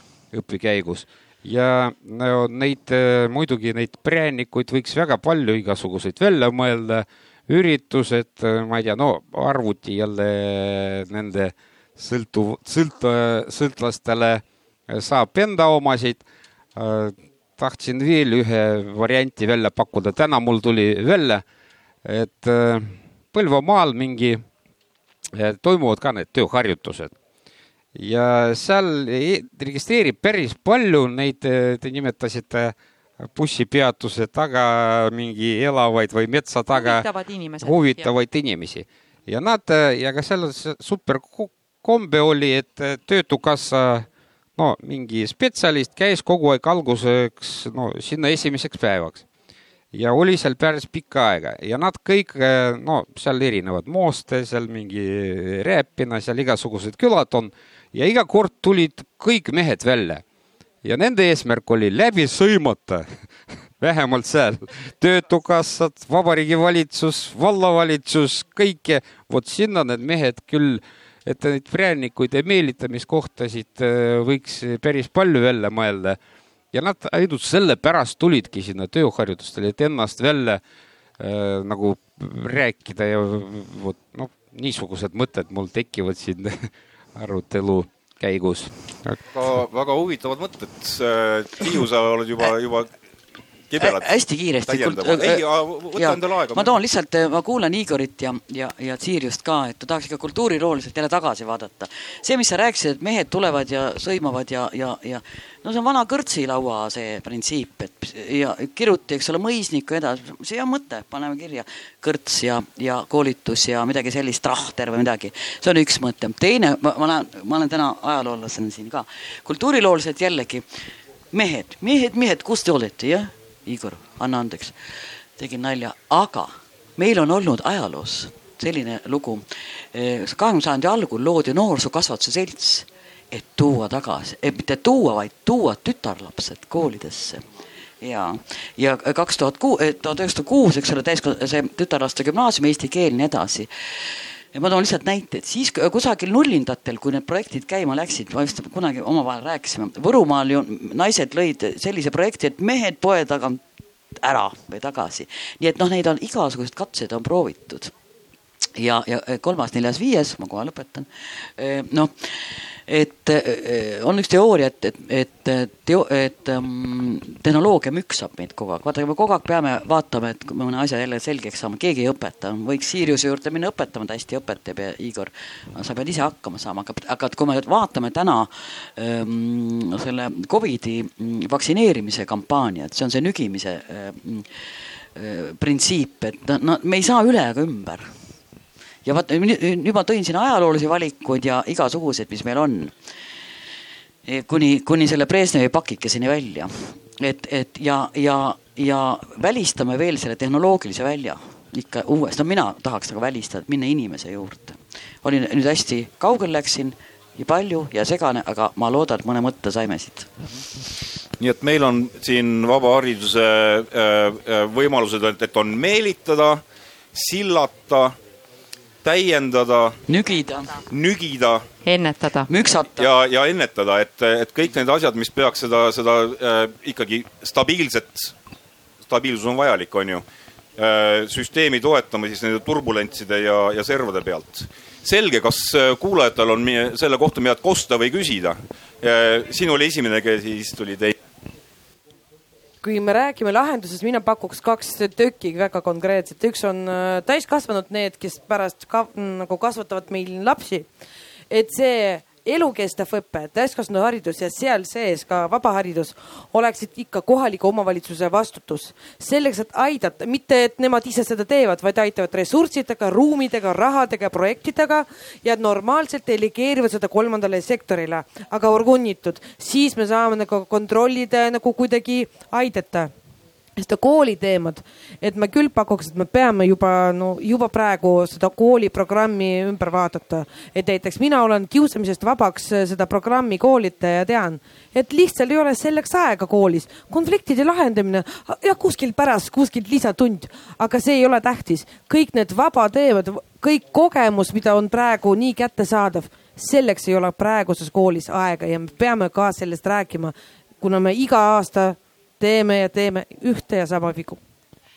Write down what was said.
õpikäigus. ja no neid äh, muidugi neid präänikuid võiks väga palju igasuguseid välja mõelda, üritused, äh, ma ei tea, no arvuti jälle nende sõltu, sõlt-, sõltlastele saab enda omasid. tahtsin veel ühe varianti välja pakkuda, täna mul tuli välja, et äh, Põlvamaal mingi, toimuvad ka need tööharjutused ja seal registreerib päris palju neid, te nimetasite bussipeatuse taga mingi elavaid või metsa taga Huvitavad inimesed, huvitavaid inimesi. Ja nad ja ka seal super ko- kombe oli, et Töötukassa no mingi spetsialist käis kogu aeg alguseks no sinna esimeseks päevaks. Ja oli seal päris pikka aega. Ja nad kõik, no seal erinevad mooste, seal mingi Räpina, seal igasugused külad on. Ja iga kord tulid kõik mehed välja. Ja nende eesmärk oli läbi sõimata. Vähemalt seal. Töötukassad, Vabariigi Valitsus, vallavalitsus, kõike, vot sinna need mehed küll, et neid präänikuid ja meelitamiskohtasid äh, võiks päris palju välja mõelda. Ja nad ainult sellepärast tulidki sinna tööharjutustele, et ennast välja äh, nagu rääkida ja vot noh, niisugused mõtted mul tekivad siin arutelu käigus. väga, väga huvitavad mõtted. Tiiu, sa oled juba, juba kibelad hästi kiiresti. ei, võta endale aega. ma toon lihtsalt, ma kuulan Igorit ja, ja, ja Siiriust ka, et tahaks ikka kultuurilooliselt jälle tagasi vaadata. see, mis sa rääkisid, et mehed tulevad ja sõimavad ja, ja, ja no see on vana kõrtsilaua see printsiip, et ja kiruti, eks ole, mõisniku edasi, see on mõte, paneme kirja. kõrts ja, ja koolitus ja midagi sellist, trahter või midagi. see on üks mõte. teine, ma, ma näen, ma olen täna ajaloolasena siin ka. kultuurilooliselt jällegi, mehed, mehed, mehed, kus te olete, jah? Igor, anna andeks, tegin nalja, aga meil on olnud ajaloos selline lugu. kahekümnenda sajandi algul loodi Noorsookasvatuse Selts, et tuua tagasi, et mitte tuua, vaid tuua tütarlapsed koolidesse. Ja, ja kaks tuhat kuus, tuhat üheksasada kuus, eks ole, täiskasvanu, see tütarlaste gümnaasium, eestikeelne edasi ja ma toon lihtsalt näiteid, siis kusagil nullindatel, kui need projektid käima läksid, ma vist kunagi omavahel rääkisime, Võrumaal ju naised lõid sellise projekti, et mehed-poed, aga ära või tagasi. nii et noh, neid on igasuguseid katseid on proovitud. ja, ja kolmas, neljas, viies, ma kohe lõpetan. noh et on üks teooria, et, et, et teo-, et um, tehnoloogia müksab meid kogu aeg, vaata, me kogu aeg peame vaatama, et kui me mõne asja jälle selgeks saame, keegi ei õpeta, võiks Siriuse juurde minna õpetama, ta hästi õpetab ja Igor, sa pead ise hakkama saama, aga, aga et kui me vaatame täna um, selle Covidi vaktsineerimise kampaaniat, see on see nügimise um, printsiip, et no, no me ei saa üle ega ümber ja vaat nüüd ma tõin siin ajaloolisi valikuid ja igasuguseid, mis meil on. kuni, kuni selle Brežnevi pakikeseni välja, et, et ja, ja, ja välistame veel selle tehnoloogilise välja ikka uuesti, no mina tahaks nagu välistada, minna inimese juurde. olin nüüd hästi kaugel läksin ja palju ja segane, aga ma loodan, et mõne mõtte saime siit nii et meil on siin vaba hariduse äh, võimalused, et on meelitada, sillata täiendada, nügida, nügida, ennetada, müksata ja, ja ennetada, et, et kõik need asjad, mis peaks seda, seda äh, ikkagi stabiilset, stabiilsus on vajalik, on ju äh,, süsteemi toetama siis nende turbulentside ja, ja servade pealt. selge, kas kuulajatel on meie, selle kohta midagi kosta või küsida äh,? siin oli esimene, siis tuli teine kui me räägime lahendusest, mina pakuks kaks tükki väga konkreetset, üks on täiskasvanud need, kes pärast ka, nagu kasvatavad meil lapsi. et see elukestev õpe, täiskasvanute haridus ja seal sees ka vabaharidus oleksid ikka kohaliku omavalitsuse vastutus. Selleks, et aidata, mitte et nemad ise seda teevad, vaid aitavad ressurssidega, ruumidega, rahadega, projektidega ja normaalselt delegeerivad seda kolmandale sektorile, aga orgunnitud, siis me saame nagu kontrollida ja nagu kuidagi aidata seda kooliteemat, et ma küll pakuks, et me peame juba no juba praegu seda kooliprogrammi ümber vaadata. et näiteks mina olen kiusamisest vabaks seda programmi koolitaja ja tean, et lihtsalt ei ole selleks aega koolis. konfliktide lahendamine ja kuskil pärast, kuskilt lisatund, aga see ei ole tähtis. kõik need vabateemad, kõik kogemus, mida on praegu nii kättesaadav, selleks ei ole praeguses koolis aega ja me peame ka sellest rääkima, kuna me iga aasta teeme ja teeme ühte ja sama vigu